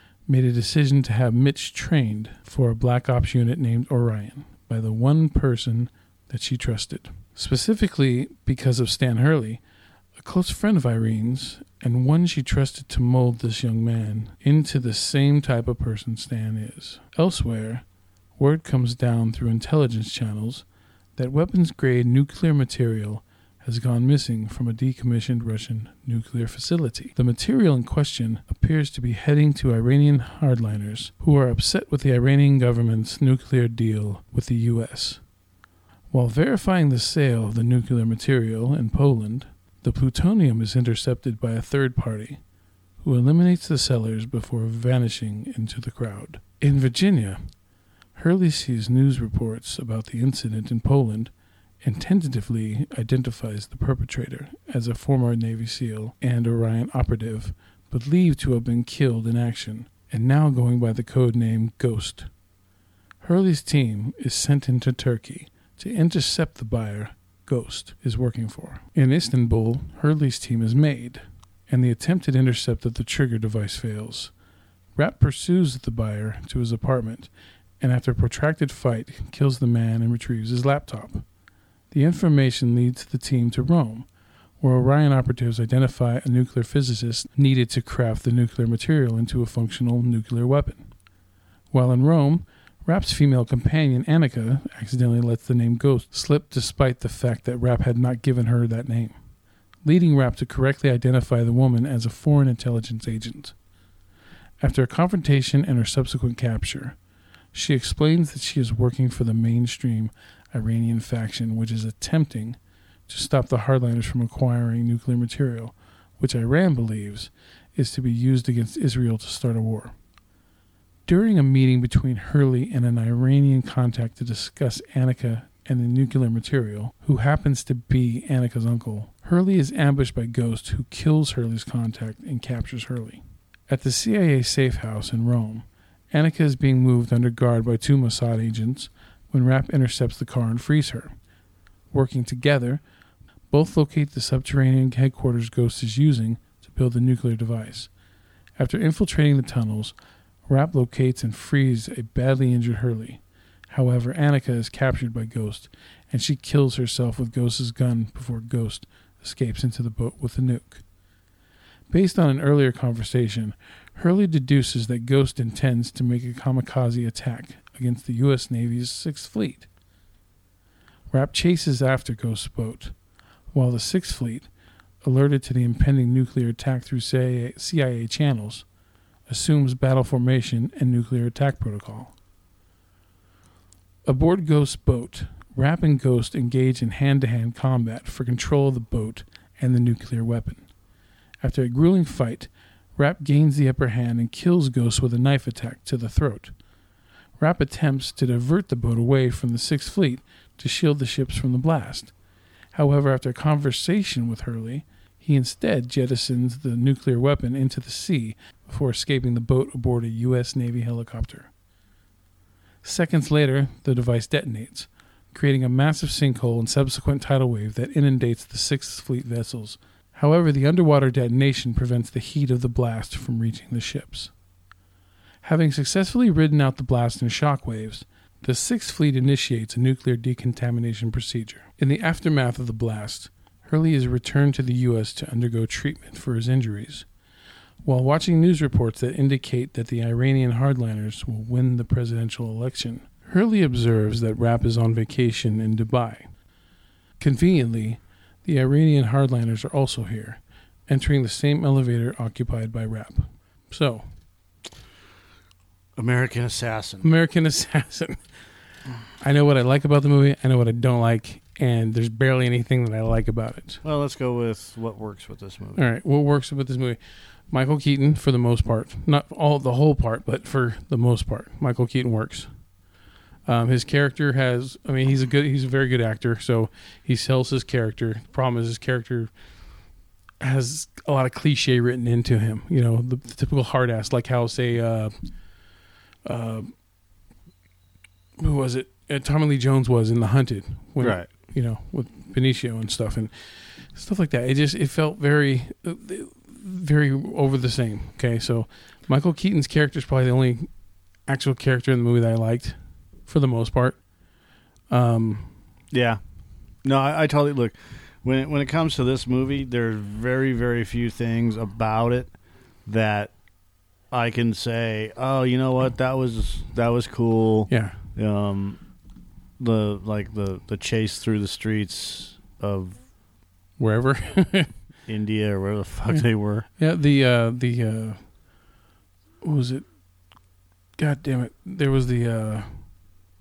made a decision to have Mitch trained for a black ops unit named Orion by the one person that she trusted. Specifically because of Stan Hurley, a close friend of Irene's and one she trusted to mold this young man into the same type of person Stan is. Elsewhere, word comes down through intelligence channels that weapons grade nuclear material has gone missing from a decommissioned Russian nuclear facility. The material in question appears to be heading to Iranian hardliners who are upset with the Iranian government's nuclear deal with the U.S. While verifying the sale of the nuclear material in Poland, the plutonium is intercepted by a third party who eliminates the sellers before vanishing into the crowd. In Virginia, Hurley sees news reports about the incident in Poland and tentatively identifies the perpetrator as a former Navy SEAL and Orion operative believed to have been killed in action and now going by the code name Ghost. Hurley's team is sent into Turkey to intercept the buyer Ghost is working for. In Istanbul, Hurley's team is made, and the attempted intercept of the trigger device fails. Rapp pursues the buyer to his apartment and after a protracted fight kills the man and retrieves his laptop. The information leads the team to Rome, where Orion operatives identify a nuclear physicist needed to craft the nuclear material into a functional nuclear weapon. While in Rome, Rapp's female companion, Annika, accidentally lets the name Ghost slip despite the fact that Rapp had not given her that name, leading Rapp to correctly identify the woman as a foreign intelligence agent. After a confrontation and her subsequent capture, she explains that she is working for the mainstream Iranian faction which is attempting to stop the hardliners from acquiring nuclear material, which Iran believes is to be used against Israel to start a war. During a meeting between Hurley and an Iranian contact to discuss Annika and the nuclear material, who happens to be Annika's uncle, Hurley is ambushed by Ghost, who kills Hurley's contact and captures Hurley. At the CIA safe house in Rome, Annika is being moved under guard by two Mossad agents when Rapp intercepts the car and frees her. Working together, both locate the subterranean headquarters Ghost is using to build the nuclear device. After infiltrating the tunnels, Rapp locates and frees a badly injured Hurley. However, Annika is captured by Ghost, and she kills herself with Ghost's gun before Ghost escapes into the boat with the nuke. Based on an earlier conversation, Hurley deduces that Ghost intends to make a kamikaze attack against the U.S. Navy's Sixth Fleet. Rapp chases after Ghost's boat, while the Sixth Fleet, alerted to the impending nuclear attack through CIA, CIA channels, assumes battle formation and nuclear attack protocol. Aboard Ghost's boat, Rapp and Ghost engage in hand to hand combat for control of the boat and the nuclear weapon. After a grueling fight, Rapp gains the upper hand and kills Ghost with a knife attack to the throat. Rapp attempts to divert the boat away from the Sixth Fleet to shield the ships from the blast. However, after a conversation with Hurley, he instead jettisons the nuclear weapon into the sea before escaping the boat aboard a U.S. Navy helicopter. Seconds later, the device detonates, creating a massive sinkhole and subsequent tidal wave that inundates the Sixth Fleet vessels. However, the underwater detonation prevents the heat of the blast from reaching the ships. Having successfully ridden out the blast and shock waves, the Sixth Fleet initiates a nuclear decontamination procedure. In the aftermath of the blast, Hurley is returned to the U.S. to undergo treatment for his injuries. While watching news reports that indicate that the Iranian hardliners will win the presidential election, Hurley observes that Rapp is on vacation in Dubai. Conveniently, the Iranian hardliners are also here, entering the same elevator occupied by Rapp. So, American Assassin. American Assassin. I know what I like about the movie. I know what I don't like, and there's barely anything that I like about it. Well, let's go with what works with this movie. All right, what works about this movie? Michael Keaton, for the most part, not all the whole part, but for the most part, Michael Keaton works. Um, his character has, I mean, he's a good, he's a very good actor, so he sells his character. Problem is, his character has a lot of cliche written into him. You know, the, the typical hard ass, like how say, uh, uh, who was it? Uh, Tommy Lee Jones was in The Hunted, when, Right. You know, with Benicio and stuff and stuff like that. It just it felt very, uh, very over the same. Okay, so Michael Keaton's character is probably the only actual character in the movie that I liked, for the most part. Um, Yeah. No, I, I totally look. When it, when it comes to this movie, there's very very few things about it that I can say. Oh, you know what? That was that was cool. yeah, Um, the like the the chase through the streets of wherever. India or where the fuck Yeah. they were. yeah, the uh, the uh, what was it? God damn it! There was the uh,